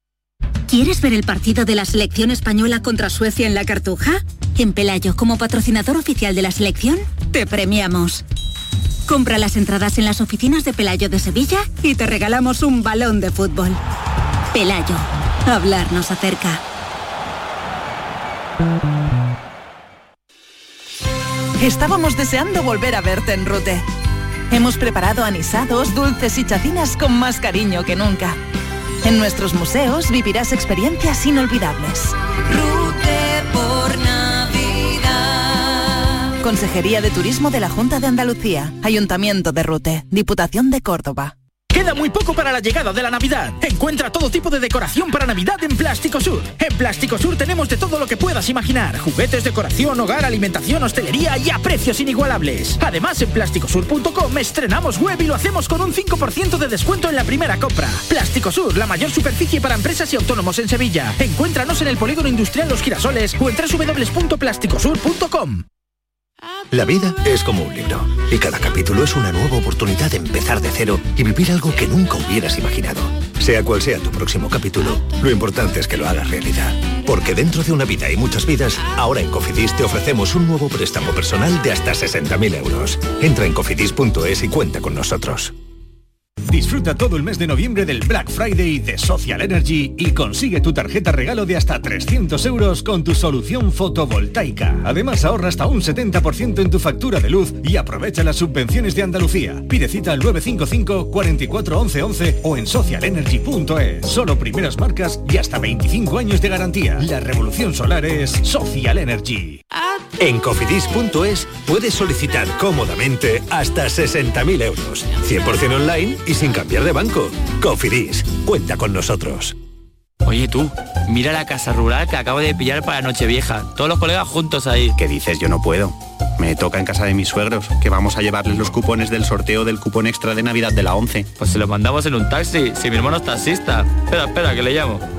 ¿Quieres ver el partido de la selección española contra Suecia en la Cartuja? En Pelayo, como patrocinador oficial de la selección, te premiamos. Compra las entradas en las oficinas de Pelayo de Sevilla y te regalamos un balón de fútbol. Pelayo, hablarnos acerca. Estábamos deseando volver a verte en Rute. Hemos preparado anisados, dulces y chacinas con más cariño que nunca. En nuestros museos vivirás experiencias inolvidables. Rute por Navidad. Consejería de Turismo de la Junta de Andalucía, Ayuntamiento de Rute, Diputación de Córdoba. Queda muy poco para la llegada de la Navidad. Encuentra todo tipo de decoración para Navidad en Plástico Sur. En Plástico Sur tenemos de todo lo que puedas imaginar: juguetes, decoración, hogar, alimentación, hostelería y a precios inigualables. Además, en plásticosur.com estrenamos web y lo hacemos con un 5% de descuento en la primera compra. Plástico Sur, la mayor superficie para empresas y autónomos en Sevilla. Encuéntranos en el Polígono Industrial Los Girasoles o en www.plásticosur.com. La vida es como un libro y cada capítulo es una nueva oportunidad de empezar de cero y vivir algo que nunca hubieras imaginado. Sea cual sea tu próximo capítulo, lo importante es que lo hagas realidad. Porque dentro de una vida y muchas vidas, ahora en Cofidis te ofrecemos un nuevo préstamo personal de hasta 60.000 euros. Entra en cofidis.es y cuenta con nosotros. Disfruta todo el mes de noviembre del Black Friday de Social Energy y consigue tu tarjeta regalo de hasta 300 euros con tu solución fotovoltaica. Además ahorra hasta un 70% en tu factura de luz y aprovecha las subvenciones de Andalucía. Pide cita al 955 44 11 11 o en socialenergy.es. Solo primeras marcas y hasta 25 años de garantía. La revolución solar es Social Energy. En cofidis.es puedes solicitar cómodamente hasta 60.000 euros, 100% online y sin cambiar de banco. Cofidis, cuenta con nosotros. Oye tú, mira la casa rural que acabo de pillar para Nochevieja. Todos los colegas juntos ahí. ¿Qué dices? Yo no puedo. Me toca en casa de mis suegros, que vamos a llevarles los cupones del sorteo del cupón extra de Navidad de la 11. Pues se los mandamos en un taxi, si mi hermano es taxista. Espera, espera, que le llamo.